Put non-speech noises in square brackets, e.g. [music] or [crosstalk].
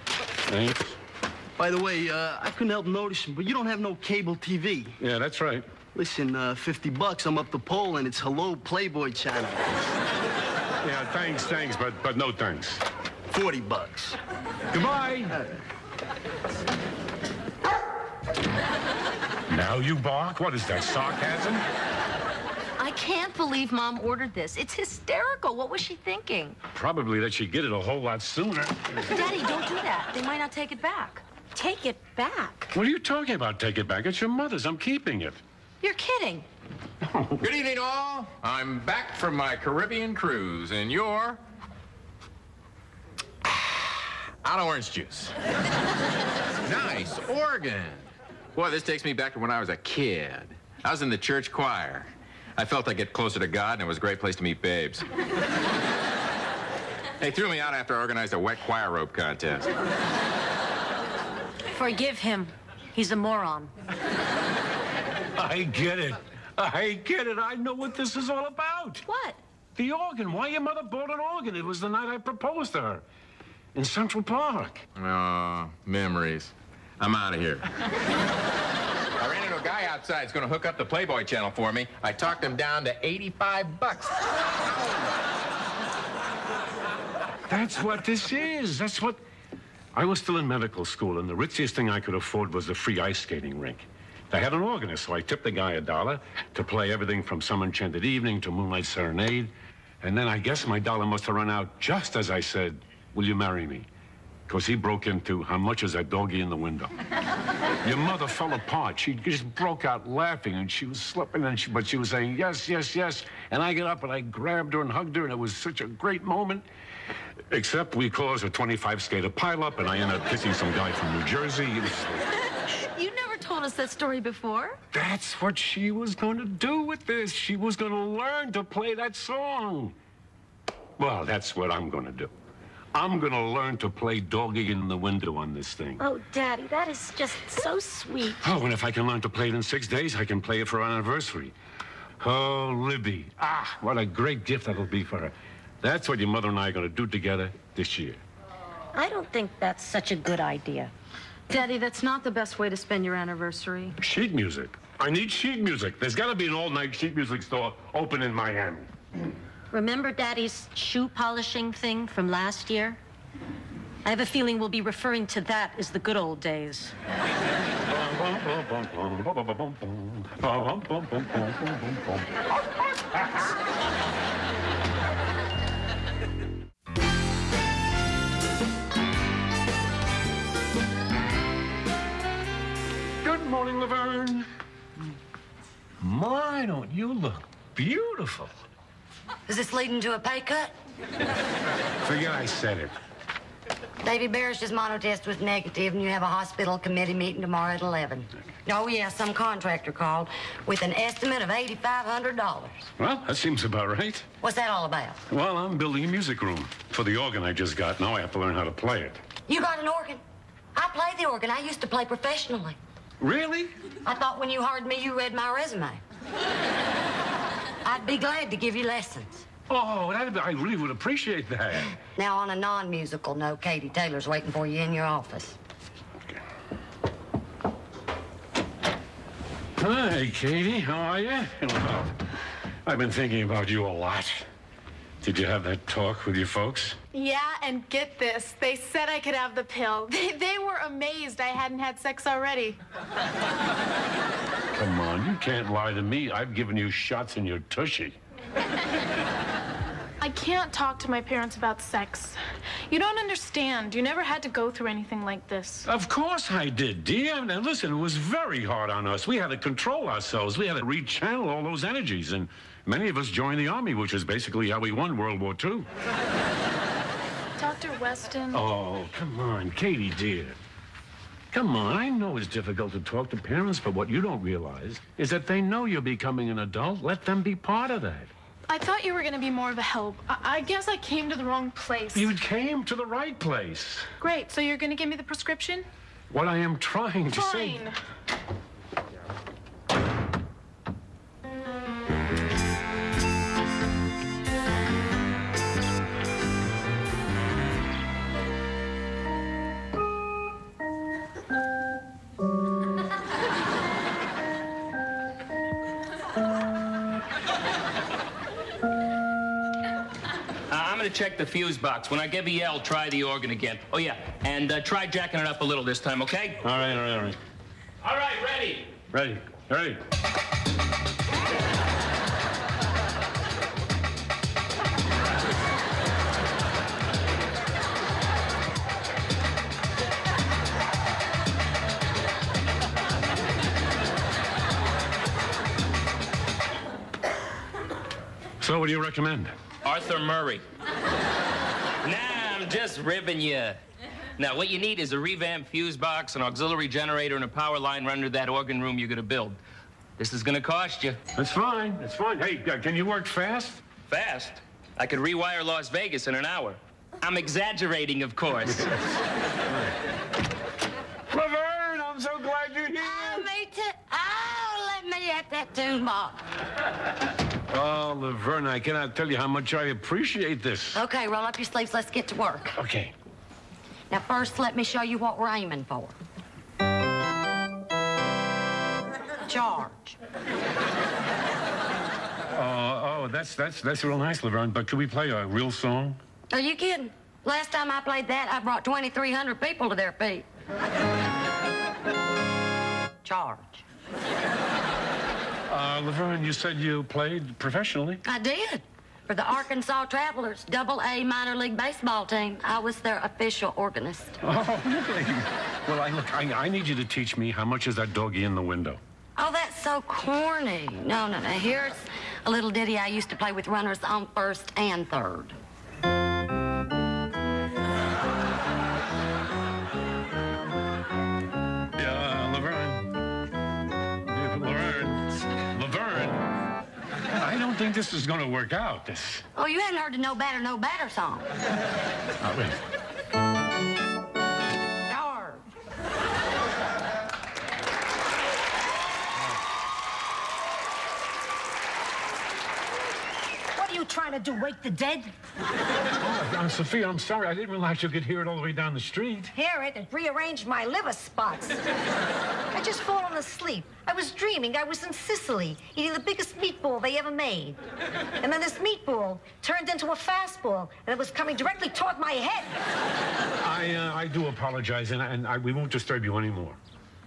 Thanks. By the way, uh, I couldn't help noticing, but you don't have no cable TV. Yeah, that's right. Listen, uh, 50 bucks, I'm up the pole, and it's Hello Playboy Channel. Yeah, thanks, thanks, but but no thanks. 40 bucks. Goodbye. Now you bark? What is that, sarcasm? I can't believe Mom ordered this. It's hysterical. What was she thinking? Probably that she'd get it a whole lot sooner. Daddy, don't do that. They might not take it back. Take it back. What are you talking about? Take it back. It's your mother's. I'm keeping it. You're kidding. Good evening, all. I'm back from my Caribbean cruise, and you're out of orange juice. nice organ. Boy, this takes me back to when I was a kid. I was in the church choir. I felt I'd get closer to God, and it was a great place to meet babes. they threw me out after I organized a wet choir rope contest. Forgive him. He's a moron. I get it. I get it. I know what this is all about. What? The organ. Why your mother bought an organ? It was the night I proposed to her in Central Park. Oh, memories. I'm out of here. I ran into a guy outside. He's going to hook up the Playboy channel for me. I talked him down to 85 bucks. That's what this is. That's what. I was still in medical school, and the ritziest thing I could afford was a free ice skating rink. They had an organist, so I tipped the guy a dollar to play everything from Some Enchanted Evening to Moonlight Serenade. And then I guess my dollar must have run out just as I said, Will you marry me? Because he broke into, How much is that doggy in the window? [laughs] Your mother fell apart. She just broke out laughing, and she was slipping, and she, but she was saying, Yes, yes, yes. And I got up and I grabbed her and hugged her, and it was such a great moment. Except we caused a 25 skater pileup, and I ended up kissing some guy from New Jersey. You never told us that story before. that's what she was going to do with this. She was going to learn to play that song. Well, that's what I'm going to do. I'm going to learn to play doggy in the window on this thing. Oh, Daddy, that is just so sweet. Oh, and if I can learn to play it in six days, I can play it for our anniversary. Oh, Libby. Ah, what a great gift that'll be for her. That's what your mother and I are going to do together this year. I don't think that's such a good idea. Daddy, that's not the best way to spend your anniversary. Sheet music. I need sheet music. There's got to be an all-night sheet music store open in Miami. Remember Daddy's shoe polishing thing from last year? I have a feeling we'll be referring to that as the good old days. Good morning, Laverne. My, don't oh, you look beautiful? Is this leading to a pay cut? Forget I said it. Davy Barish's mono test was negative, and you have a hospital committee meeting tomorrow at 11. Oh, yeah, some contractor called with an estimate of $8,500. Well, that seems about right. What's that all about? Well, I'm building a music room for the organ I just got. Now I have to learn how to play it. You got an organ? I play the organ. I used to play professionally. Really? I thought when you hired me, you read my resume. I'd be glad to give you lessons. Oh, that, I really would appreciate that. Now, on a non-musical note, Katie Taylor's waiting for you in your office. Hi, Katie. How are you? Well, I've been thinking about you a lot. Did you have that talk with your folks? Yeah, and get this. They said I could have the pill. [laughs] They, they were amazed I hadn't had sex already. Come on, you can't lie to me. I've given you shots in your tushy. I can't talk to my parents about sex. You don't understand. You never had to go through anything like this. Of course I did, dear. Now listen, it was very hard on us. We had to control ourselves. We had to rechannel all those energies. And many of us joined the army, which is basically how we won World War II. Dr. Weston. Oh, come on, Katie, dear. Come on, I know it's difficult to talk to parents, but what you don't realize is that they know you're becoming an adult. Let them be part of that. I thought you were going to be more of a help. I, I guess I came to the wrong place. You came to the right place. Great. So you're going to give me the prescription? What I am trying to say. Fine. Uh, check the fuse box. When I give a yell, try the organ again. Oh yeah, and uh, try jacking it up a little this time, okay? All right, all right, all right. All right, ready. Ready, ready. So, what do you recommend? Arthur Murray. nah, I'm just ribbing you. Now, what you need is a revamped fuse box, an auxiliary generator, and a power line run to that organ room you're gonna build. This is gonna cost you. That's fine. That's fine. Hey, uh, can you work fast? Fast. I could rewire Las Vegas in an hour. I'm exaggerating, of course. [laughs] Laverne, I'm so glad you're here. Oh, me too. Oh, let me at that tune box. Oh, Laverne, I cannot tell you how much I appreciate this. Okay, roll up your sleeves. Let's get to work. Okay. Now, first, let me show you what we're aiming for. Charge. Uh, oh, that's that's that's real nice, Laverne. But could we play a real song? Are you kidding? Last time I played that, I brought 2,300 people to their feet. Charge. Uh, Laverne, you said you played professionally. I did. For the Arkansas Travelers, double A minor league baseball team. I was their official organist. Oh, [laughs] really? Well, I look. I, I need you to teach me how much is that doggy in the window. Oh, that's so corny. No, no, no. Here's a little ditty I used to play with runners on first and third. Think this is going to work out. This. Oh, you hadn't heard the No Batter, No Batter song. [laughs] Oh, wait. What are you trying trying to do? Wake the dead? Oh, uh, Sophia, I'm sorry. I didn't realize you could hear it all the way down the street. Hear it? It rearranged my liver spots. I just fallen asleep. I was dreaming I was in Sicily, eating the biggest meatball they ever made. And then this meatball turned into a fastball, and it was coming directly toward my head. I, uh, I do apologize, and, and I, we won't disturb you anymore.